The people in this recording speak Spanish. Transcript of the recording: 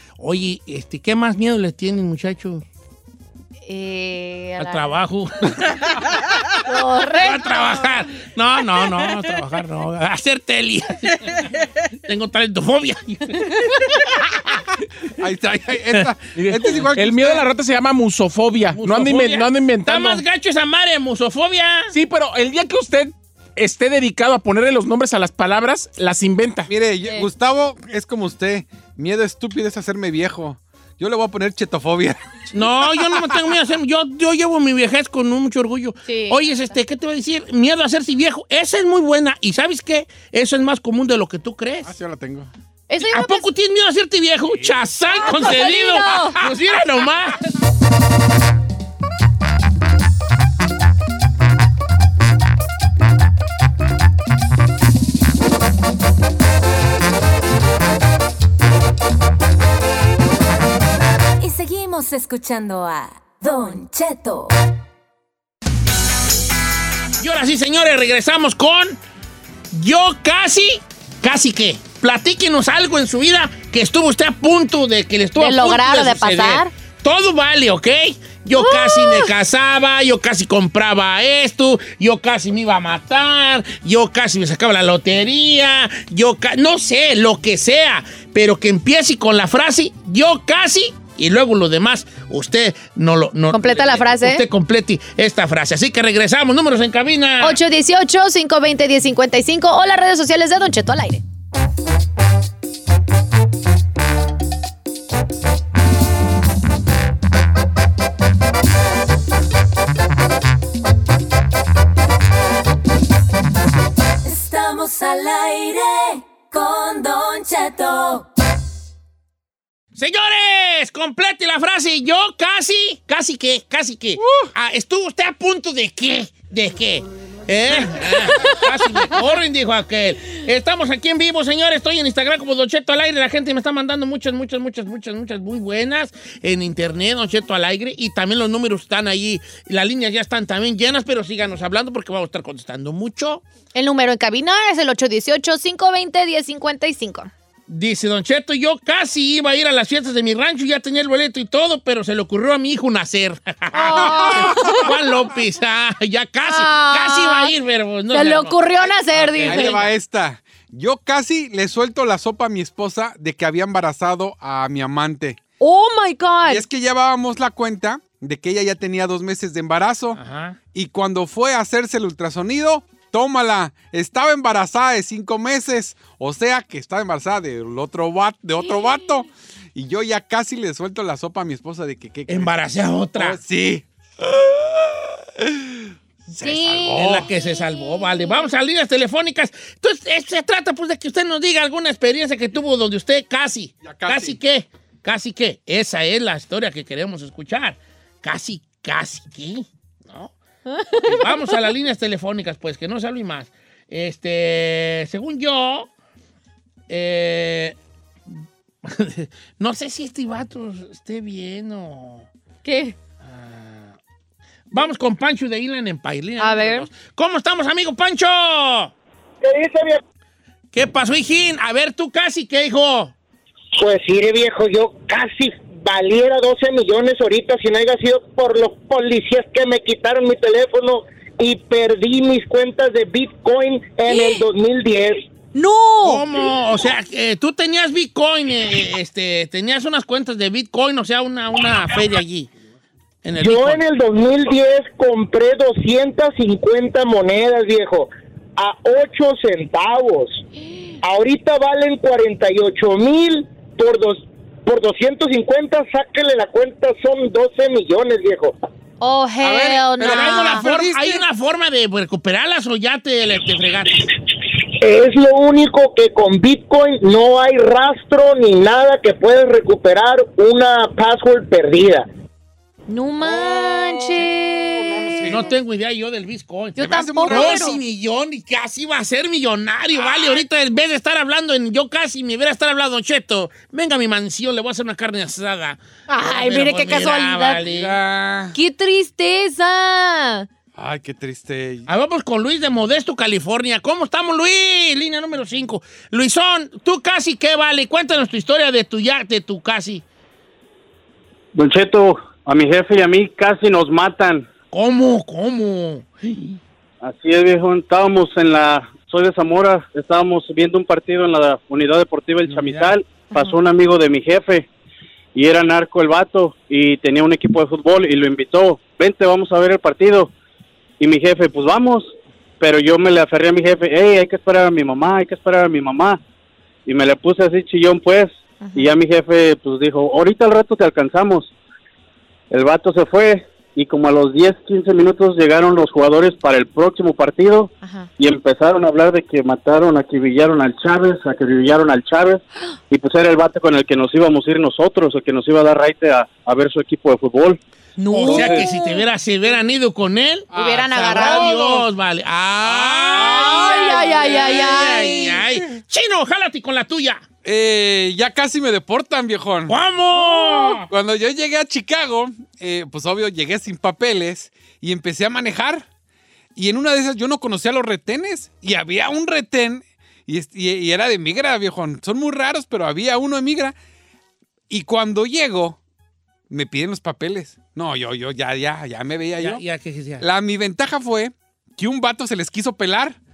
Oye, este, ¿qué más miedo le tienen, muchachos? Eh, a Al la- trabajo. Correcto. a trabajar. No, no, no, a trabajar, no. A hacer tele. tengo talentofobia. Ahí está, ahí está. Esta- este es igual que El usted. miedo a la rata se llama musofobia. No ando, inven- no Está ando inventando. más gacho esa madre, musofobia. Sí, pero el día que usted esté dedicado a ponerle los nombres a las palabras, las inventa. Mire, yo- Gustavo es como usted. Miedo estúpido es hacerme viejo. Yo le voy a poner chetofobia. No, yo no me tengo miedo a hacer. Yo, yo llevo mi vejez con mucho orgullo. Sí. Oye, este, ¿qué te voy a decir? Miedo a hacerse viejo. Esa es muy buena. ¿Y sabes qué? Eso es más común de lo que tú crees. Ah, sí, yo la tengo. Eso yo ¿A lo pensé- poco tienes miedo a hacerte viejo? ¡Chazán concedido! concedido. ¡Pues mira nomás! Y seguimos escuchando a Don Cheto. Y ahora sí, señores, regresamos con Yo casi, casi qué. Platíquenos algo en su vida que estuvo usted a punto de que le estuvo De a punto lograr o de suceder. pasar. Todo vale, ¿ok? Yo casi me casaba, yo casi compraba esto, yo casi me iba a matar, yo casi me sacaba la lotería, yo ca- no sé, lo que sea, pero que empiece con la frase yo casi y luego lo demás usted no lo no- Completa la frase. Usted complete esta frase. Así que regresamos, números en cabina. 818-520-1055 o las redes sociales de Don Cheto al aire. Estamos al aire con Don Cheto. Señores, complete la frase. Yo casi, casi que, casi que. Ah, ¿Estuvo usted a punto de qué? ¿De qué? ¿Eh? Ah, casi me corren, dijo aquel. Estamos aquí en vivo, señores. Estoy en Instagram como Don Cheto al aire. La gente me está mandando muchas, muchas, muchas, muchas, muchas muy buenas en internet, Don Cheto al aire. Y también los números están ahí. Las líneas ya están también llenas, pero síganos hablando porque vamos a estar contestando mucho. El número en cabina es el 818-520-1055. Dice Don Cheto, yo casi iba a ir a las fiestas de mi rancho, ya tenía el boleto y todo, pero se le ocurrió a mi hijo nacer. Juan López, ah, ya casi, Ah. casi iba a ir, pero pues, no. Se le no. ocurrió nacer, Ahí le dice. va esta. Yo casi le suelto la sopa a mi esposa de que había embarazado a mi amante. Oh my God. Y es que llevábamos la cuenta de que ella ya tenía dos meses de embarazo. Ajá. Y cuando fue a hacerse el ultrasonido, tómala, estaba embarazada de cinco meses. O sea que estaba embarazada del otro va- de otro vato. Y yo ya casi le suelto la sopa a mi esposa de que... que Embaracé a otra. Oh, sí. Es Oh. la que se salvó, vale. Vamos a líneas telefónicas. Entonces, eh, se trata pues de que usted nos diga alguna experiencia que tuvo donde usted casi, Ya casi, casi. que, casi que. Esa es la historia que queremos escuchar. Casi, casi que, ¿no? Vamos a las líneas telefónicas, pues, que no se hable más. Este, según yo, eh, no sé si este vato esté bien o... ¿Qué? Ah. Vamos con Pancho de Island en Pailina. A ver. ¿Cómo estamos, amigo Pancho? ¿Qué dice, viejo? ¿Qué pasó, hijín? A ver, tú casi, ¿qué, hijo? Pues mire, viejo, yo casi valiera 12 millones ahorita si no haya sido por los policías que me quitaron mi teléfono y perdí mis cuentas de Bitcoin en el 2010. ¡No! ¿Cómo? O sea, eh, tú tenías Bitcoin, eh, este, tenías unas cuentas de Bitcoin, o sea, una, una feria allí. En el Yo Bitcoin. en el 2010 compré 250 monedas, viejo, a 8 centavos. Ahorita valen 48 mil por dos. Por 250, sáquele la cuenta, son 12 millones, viejo. Oh, hell Pero hay una, no. forma, hay una forma de recuperarlas o ya te, le- te fregaste. Es lo único que con Bitcoin no hay rastro ni nada que puedas recuperar una password perdida. No manches. No tengo idea yo del Bitcoin. Yo Se me hace tampoco, muy raro. pero- Casi millón y casi va a ser millonario, vale. Ahorita en vez de estar hablando en yo casi, me hubiera estar hablando, Cheto, venga a mi mansión, le voy a hacer una carne asada. Ay, Pero, mire pues, qué mira, casualidad. vale. Ah, ¡Qué tristeza! Ay, qué triste. Ah, vamos con Luis de Modesto, California. ¿Cómo estamos, Luis? Línea número 5. Luisón, tú casi qué vale. Cuéntanos tu historia de tu ya, de tu casi. Don Cheto, a mi jefe y a mí casi nos matan. ¿Cómo? ¿Cómo? Así es, viejo. Estábamos en la. Soy de Zamora. Estábamos viendo un partido en la Unidad Deportiva El Unidad. Chamital. Pasó un amigo de mi jefe y era narco el vato y tenía un equipo de fútbol y lo invitó. Vente, vamos a ver el partido. Y mi jefe, pues vamos. Pero yo me le aferré a mi jefe. Hey, hay que esperar a mi mamá, hay que esperar a mi mamá. Y me le puse así chillón, pues. Y ya mi jefe, pues dijo, ahorita al rato te alcanzamos. El vato se fue y como a los 10, 15 minutos llegaron los jugadores para el próximo partido Ajá. y empezaron a hablar de que mataron, acribillaron al Chávez, acribillaron al Chávez y pues era el vato con el que nos íbamos a ir nosotros, el que nos iba a dar raite a, a ver su equipo de fútbol. No. O sea que si te hubiera, si hubieran ido con él, Ah, Hubieran sabrá agarrado. Dios, vale. Ay, ay, ay, ay, ay. ay. Chino, jálate con la tuya. Eh, ya casi me deportan, viejón. Oh. ¡Vamos! Cuando yo llegué a Chicago, eh, pues obvio, llegué sin papeles y empecé a manejar. Y en una de esas yo no conocía los retenes y había un retén y, es- y- y era de migra, viejón. Son muy raros, pero había uno de migra. Y cuando llego, me piden los papeles. No, yo, yo, ya, ya, ya me veía Ya, yo. ya, que- que- ya. La, mi ventaja fue que un vato se les quiso pelar